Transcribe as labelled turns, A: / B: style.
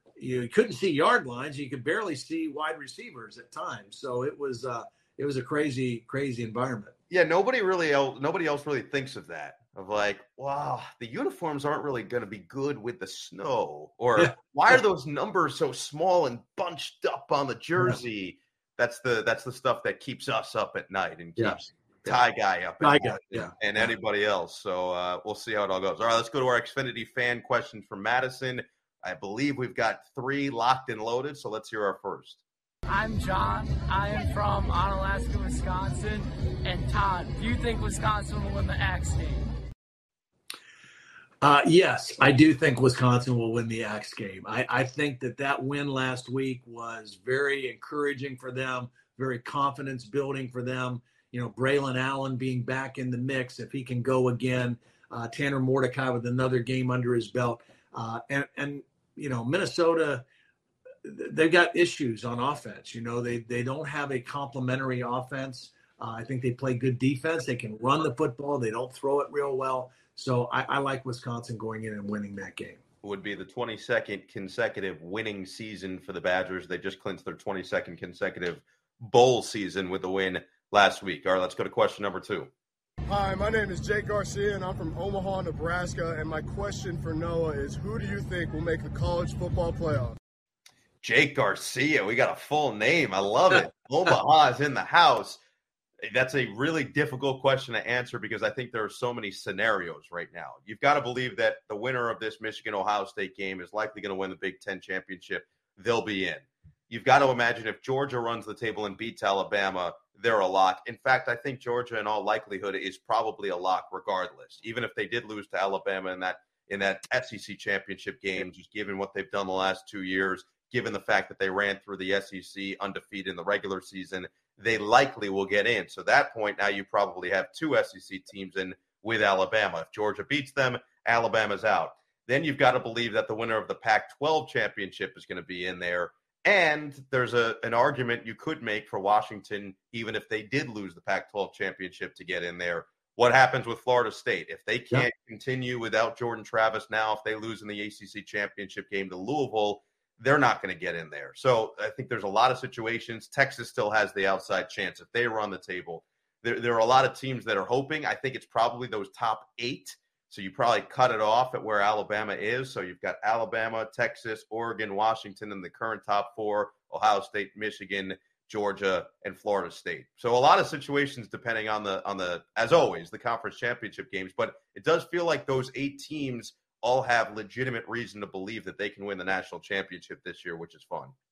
A: you couldn't see yard lines. You could barely see wide receivers at times. So it was uh, it was a crazy, crazy environment.
B: Yeah, nobody really else nobody else really thinks of that. Of like, wow, the uniforms aren't really going to be good with the snow, or why are those numbers so small and bunched up on the jersey? Yeah. That's the that's the stuff that keeps us up at night and keeps yeah. Ty guy up
A: Ty guy, yeah.
B: and anybody else. So uh, we'll see how it all goes. All right, let's go to our Xfinity fan question from Madison. I believe we've got three locked and loaded, so let's hear our first.
C: I'm John. I am from Onalaska, Wisconsin. And Todd, do you think Wisconsin will win the Axe game?
A: Uh, yes, I do think Wisconsin will win the Axe game. I, I think that that win last week was very encouraging for them, very confidence building for them. You know, Braelon Allen being back in the mix, if he can go again, uh, Tanner Mordecai with another game under his belt. Uh, and, and you know, Minnesota, they've got issues on offense. You know, they they don't have a complementary offense. Uh, I think they play good defense. They can run the football. They don't throw it real well. So I, I like Wisconsin going in and winning that game.
B: Would be the 22nd consecutive winning season for the Badgers. They just clinched their 22nd consecutive bowl season with the win last week. All right, let's go to question number two.
D: Hi, my name is Jake Garcia, and I'm from Omaha, Nebraska. And my question for Noah is Who do you think will make the college football playoff?
B: Jake Garcia. We got a full name. I love it. Omaha is in the house. That's a really difficult question to answer because I think there are so many scenarios right now. You've got to believe that the winner of this Michigan Ohio State game is likely going to win the Big Ten championship. They'll be in. You've got to imagine if Georgia runs the table and beats Alabama, they're a lock. In fact, I think Georgia, in all likelihood, is probably a lock regardless. Even if they did lose to Alabama in that in that SEC championship game, just given what they've done the last two years, given the fact that they ran through the SEC undefeated in the regular season, they likely will get in. So that point, now you probably have two SEC teams in with Alabama. If Georgia beats them, Alabama's out. Then you've got to believe that the winner of the Pac 12 championship is going to be in there. And there's a an argument you could make for Washington, even if they did lose the Pac-12 championship to get in there. What happens with Florida State if they can't yeah. continue without Jordan Travis now? If they lose in the ACC championship game to Louisville, they're not going to get in there. So I think there's a lot of situations. Texas still has the outside chance if they were on the table. There, there are a lot of teams that are hoping. I think it's probably those top eight so you probably cut it off at where Alabama is. So you've got Alabama, Texas, Oregon, Washington in the current top four, Ohio State, Michigan, Georgia, and Florida State. So a lot of situations depending on the on the as always, the conference championship games. But it does feel like those eight teams all have legitimate reason to believe that they can win the national championship this year, which is fun.